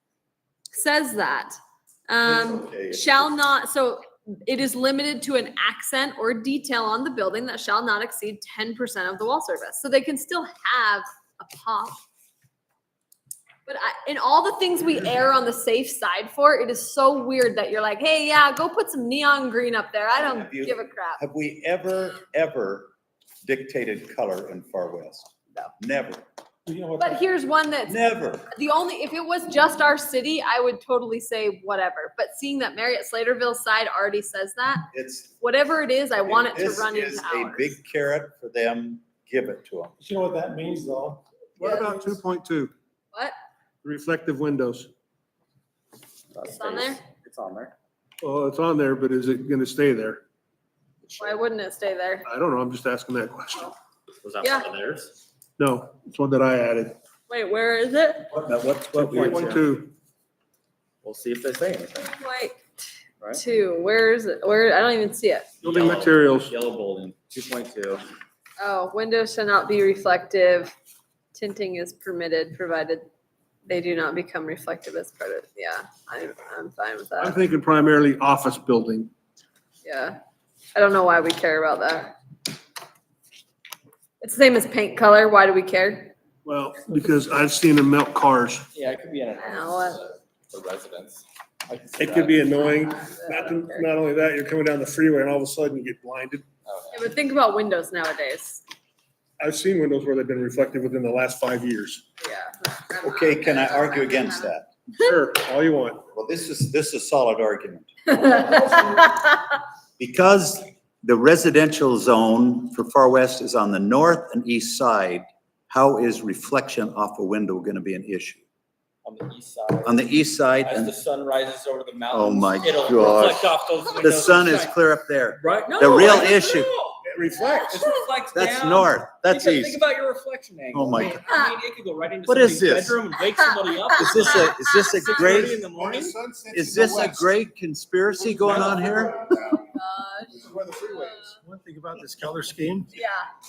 says that. Um, Okay. shall not, so it is limited to an accent or detail on the building that shall not exceed ten percent of the wall surface. So they can still have a pop. But I, in all the things we err on the safe side for, it is so weird that you're like, hey, yeah, go put some neon green up there. I don't Have you- give a crap. Have we ever, ever dictated color in Far West? No. Never, Oh, But here's one that's never. the only, if it was just our city, I would totally say whatever. But seeing that Marriott Slaterville's side already says that, It's. whatever it is, I want it to this run is into A ours. big carrot for them, give it to them. You know what that means though? What about two point two? What? Reflective windows. It's on there? It's on there. Well, it's on there, but is it gonna stay there? Why wouldn't it stay there? I don't know. I'm just asking that question. Was that Yeah. one of theirs? No, it's one that I added. Wait, where is it? what's Two point two. We'll see if they say anything. Like Right. two. Where is it? Where I don't even see it. Building Yellow. materials. Yellow building, two point two. Oh, windows shall not be reflective. Tinting is permitted provided they do not become reflective as part of. Yeah, I'm I'm fine with I'm that. thinking primarily office building. Yeah, I don't know why we care about that. It's the same as paint color. Why do we care? Well, because I've seen them melt cars. Yeah, it could be in an I know what- for residents. I can see It could that. be annoying. I Not, don't care. not only that, you're coming down the freeway and all of a sudden you get blinded. Oh, Yeah, but think about windows nowadays. I've seen windows where they've been reflective within the last five years. Yeah. I'm not- Okay, can I argue I'm not- against that? Sure, all you want. Well, this is, this is solid argument. Because the residential zone for Far West is on the north and east side, how is reflection off a window going to be an issue? On the east side. On the east side, As the Um, and sun rises over the mountains. Oh my it'll gosh. reflect off those the windows and sun is shine. clear up there. Right? No, The real I don't issue. know. It reflects. It reflects That's down. north, that's Because Think east. about your reflection angle. Oh my I mean, God. I mean, it could go right into What is somebody's this? bedroom and wake somebody up. Is this a, is this a Six thirty great, in the morning? is this a great conspiracy going on here? Gosh. One thing about this color scheme Uh, Yeah,